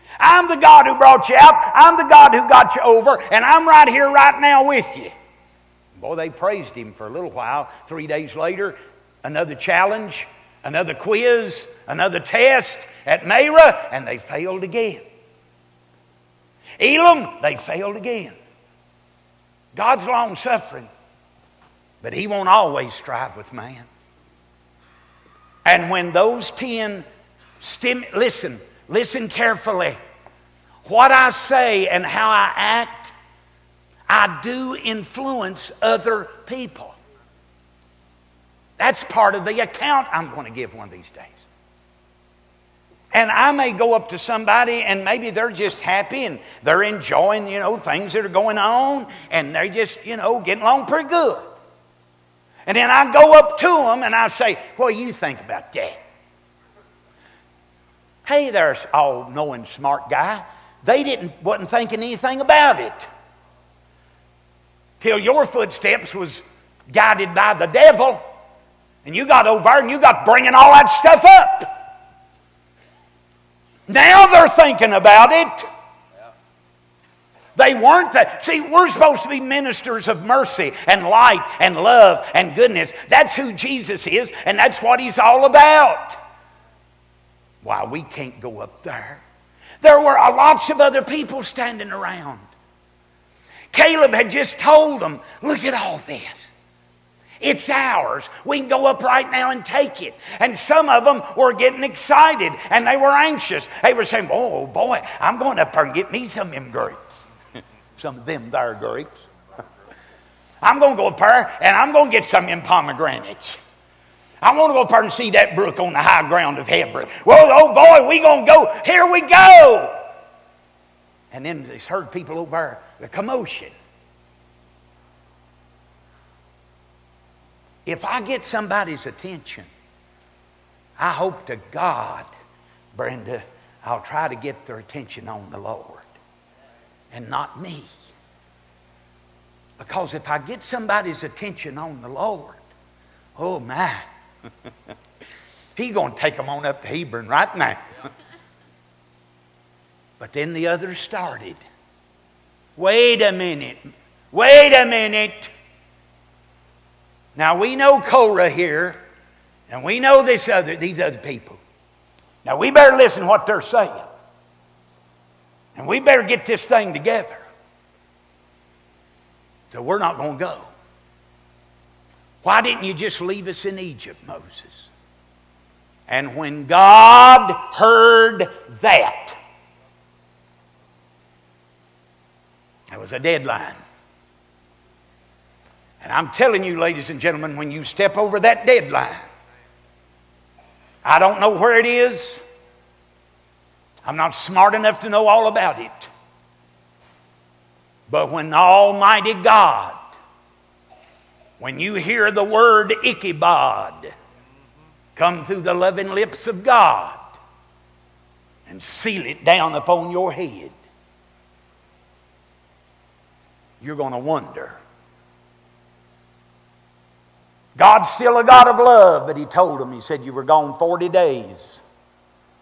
I'm the God who brought you out. I'm the God who got you over, and I'm right here right now with you. Boy, they praised him for a little while. Three days later, another challenge, another quiz, another test at Marah, and they failed again. Elim, they failed again. God's long suffering, but He won't always strive with man. And when those ten stim- listen, listen carefully. What I say and how I act, I do influence other people. That's part of the account I'm going to give one of these days. And I may go up to somebody and maybe they're just happy and they're enjoying, you know, things that are going on and they're just, you know, getting along pretty good. And then I go up to them and I say, What do you think about that? Hey, there's all knowing smart guy. They didn't wasn't thinking anything about it. Till your footsteps was guided by the devil. And you got over and you got bringing all that stuff up. Now they're thinking about it. They weren't that. See, we're supposed to be ministers of mercy and light and love and goodness. That's who Jesus is, and that's what he's all about. Why, we can't go up there. There were uh, lots of other people standing around. Caleb had just told them, Look at all this. It's ours. We can go up right now and take it. And some of them were getting excited and they were anxious. They were saying, Oh boy, I'm going up there and get me some of them grapes. some of them there grapes. I'm going to go up there and I'm going to get some of them pomegranates. I want to go up there and see that brook on the high ground of Hebron. Well, oh boy, we going to go. Here we go. And then they heard people over there, the commotion. If I get somebody's attention, I hope to God, Brenda, I'll try to get their attention on the Lord and not me. Because if I get somebody's attention on the Lord, oh my, he's going to take them on up to Hebron right now. but then the others started. Wait a minute. Wait a minute. Now we know Korah here, and we know this other, these other people. Now we better listen to what they're saying. And we better get this thing together. So we're not going to go. Why didn't you just leave us in Egypt, Moses? And when God heard that, there was a deadline. And I'm telling you, ladies and gentlemen, when you step over that deadline, I don't know where it is, I'm not smart enough to know all about it. But when Almighty God, when you hear the word Ichabod come through the loving lips of God and seal it down upon your head, you're going to wonder. God's still a God of love, but He told him, He said, You were gone 40 days.